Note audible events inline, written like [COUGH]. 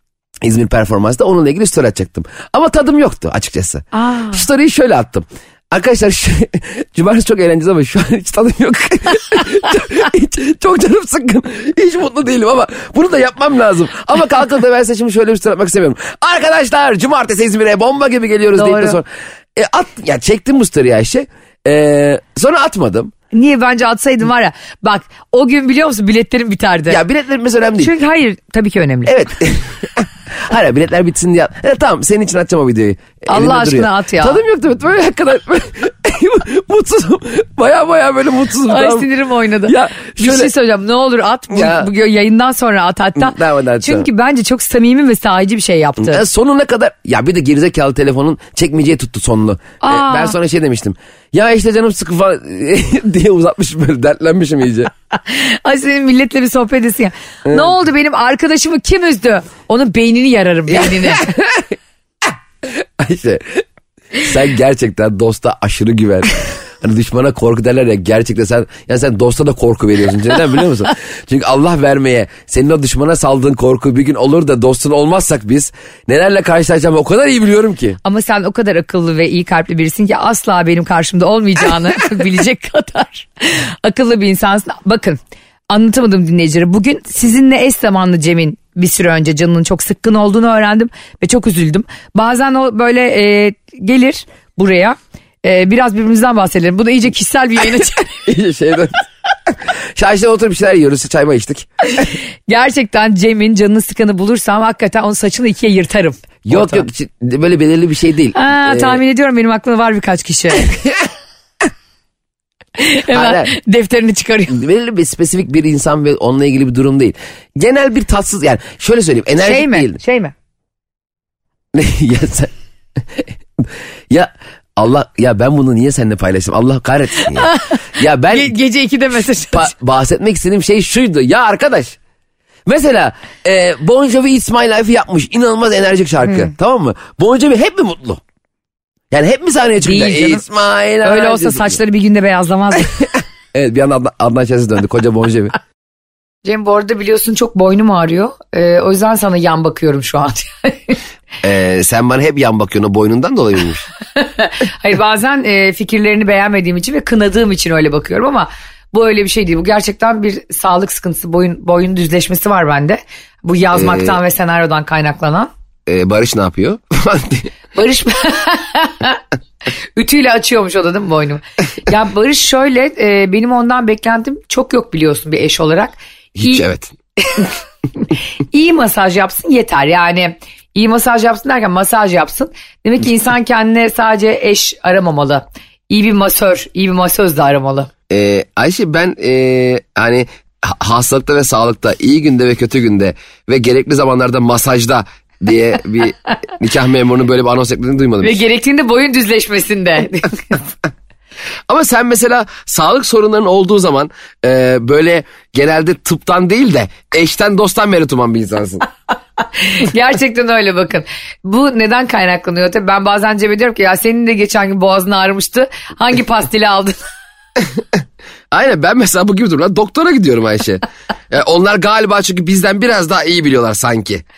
İzmir performansta onunla ilgili story atacaktım. Ama tadım yoktu açıkçası. Aa. Story'yi şöyle attım. Arkadaşlar şu, [LAUGHS] cumartesi çok eğlenceli ama şu an hiç tadım yok. [LAUGHS] çok, hiç- çok canım sıkkın. Hiç mutlu değilim ama bunu da yapmam lazım. Ama kalkıp da ben saçımı şöyle bir sıratmak istemiyorum. Arkadaşlar cumartesi İzmir'e bomba gibi geliyoruz deyip de Doğru. sonra. E, at, ya çektim bu story'i Ayşe. E, sonra atmadım. Niye bence atsaydın var ya. Bak o gün biliyor musun biletlerim biterdi. Ya biletlerimiz önemli değil. Çünkü hayır tabii ki önemli. Evet. [LAUGHS] Hala biletler bitsin diye. E, tamam senin için atacağım o videoyu. Allah Elimde aşkına duruyor. at ya. Tadım yoktu. evet. Böyle [LAUGHS] kadar mutsuzum. Baya baya böyle mutsuzum. Ay tamam. sinirim oynadı. Ya Bir şöyle- şey söyleyeceğim ne olur at bu, Ya. bu yayından sonra at hatta. Hı, tamam, tamam. Çünkü bence çok samimi ve sahici bir şey yaptı. E, sonuna kadar ya bir de gerizekalı telefonun çekmeyeceği tuttu sonunu. E, Aa. ben sonra şey demiştim. Ya işte canım sıkı falan [LAUGHS] diye uzatmışım böyle dertlenmişim iyice. [LAUGHS] Ay senin milletle bir sohbet edesin ya. Ne oldu benim arkadaşımı kim üzdü? Onun beynini yararım beynini. [LAUGHS] Ayşe sen gerçekten dosta aşırı güven. Hani düşmana korku derler ya gerçekten sen yani sen dosta da korku veriyorsun. Neden [LAUGHS] biliyor musun? Çünkü Allah vermeye senin o düşmana saldığın korku bir gün olur da dostun olmazsak biz nelerle karşılaşacağımı o kadar iyi biliyorum ki. [LAUGHS] Ama sen o kadar akıllı ve iyi kalpli birisin ki asla benim karşımda olmayacağını bilecek kadar akıllı bir insansın. Bakın anlatamadım dinleyicilere. Bugün sizinle eş zamanlı Cem'in bir süre önce canının çok sıkkın olduğunu öğrendim ve çok üzüldüm. Bazen o böyle e, gelir buraya e, biraz birbirimizden bahsedelim. Bu da iyice kişisel bir yayına İyice [LAUGHS] şeyden. Şaşta oturup bir şeyler yiyoruz çayma içtik. Gerçekten Cem'in canını sıkanı bulursam hakikaten onun saçını ikiye yırtarım. Yok Ortadan. yok hiç- böyle belirli bir şey değil. Aa, Ee, tahmin ediyorum benim aklımda var birkaç [LAUGHS] kişi. Hemen Aynen. defterini çıkarıyor. belirli bir spesifik bir insan ve onunla ilgili bir durum değil. Genel bir tatsız yani şöyle söyleyeyim enerjik Şey mi? değil. Şey mi? [LAUGHS] ya sen... ya Allah ya ben bunu niye seninle paylaştım? Allah kahretsin ya. [LAUGHS] ya ben Ge- gece 2'de mesaj. ba- bahsetmek istediğim şey şuydu. Ya arkadaş Mesela e, Bon Jovi It's My Life'ı yapmış. inanılmaz enerjik şarkı. Hmm. Tamam mı? Bon Jovi hep mi mutlu? Yani hep mi sahneye çıkıyor? Değil canım. It's my life. Öyle olsa diyorsun. saçları bir günde [LAUGHS] beyazlamaz. Evet bir anda Adnan, Adnan Şensiz döndü. Koca [LAUGHS] Bon Jovi. Cem bu arada biliyorsun çok boynum ağrıyor. Ee, o yüzden sana yan bakıyorum şu [LAUGHS] an. E, sen bana hep yan bakıyorsun. O boynundan dolayı mıymış? Hayır bazen e, fikirlerini beğenmediğim için ve kınadığım için öyle bakıyorum ama bu öyle bir şey değil. Bu gerçekten bir sağlık sıkıntısı, boyun boyun düzleşmesi var bende. Bu yazmaktan ve senaryodan kaynaklanan. E, Barış ne yapıyor? [LAUGHS] Barış [LAUGHS] ütüyle açıyormuş o da değil mi boynumu? Ya Barış şöyle e, benim ondan beklentim çok yok biliyorsun bir eş olarak. Hiç iyi, evet. iyi masaj yapsın yeter yani. iyi masaj yapsın derken masaj yapsın. Demek ki insan kendine sadece eş aramamalı. İyi bir masör, iyi bir masöz de aramalı. Ee, Ayşe ben ee, hani ha- hastalıkta ve sağlıkta iyi günde ve kötü günde ve gerekli zamanlarda masajda diye [LAUGHS] bir nikah memurunun böyle bir anons ettiğini duymadım. Ve gerektiğinde boyun [LAUGHS] düzleşmesinde. Ama sen mesela sağlık sorunların olduğu zaman ee, böyle genelde tıptan değil de eşten dosttan merit uman [LAUGHS] bir insansın. Gerçekten öyle bakın. Bu neden kaynaklanıyor? Tabii ben bazen Cem'e diyorum ki ya senin de geçen gün boğazın ağrımıştı. Hangi pastili aldın? Aynen ben mesela bu gibi durumlarda doktora gidiyorum Ayşe. [LAUGHS] Yani onlar galiba çünkü bizden biraz daha iyi biliyorlar sanki.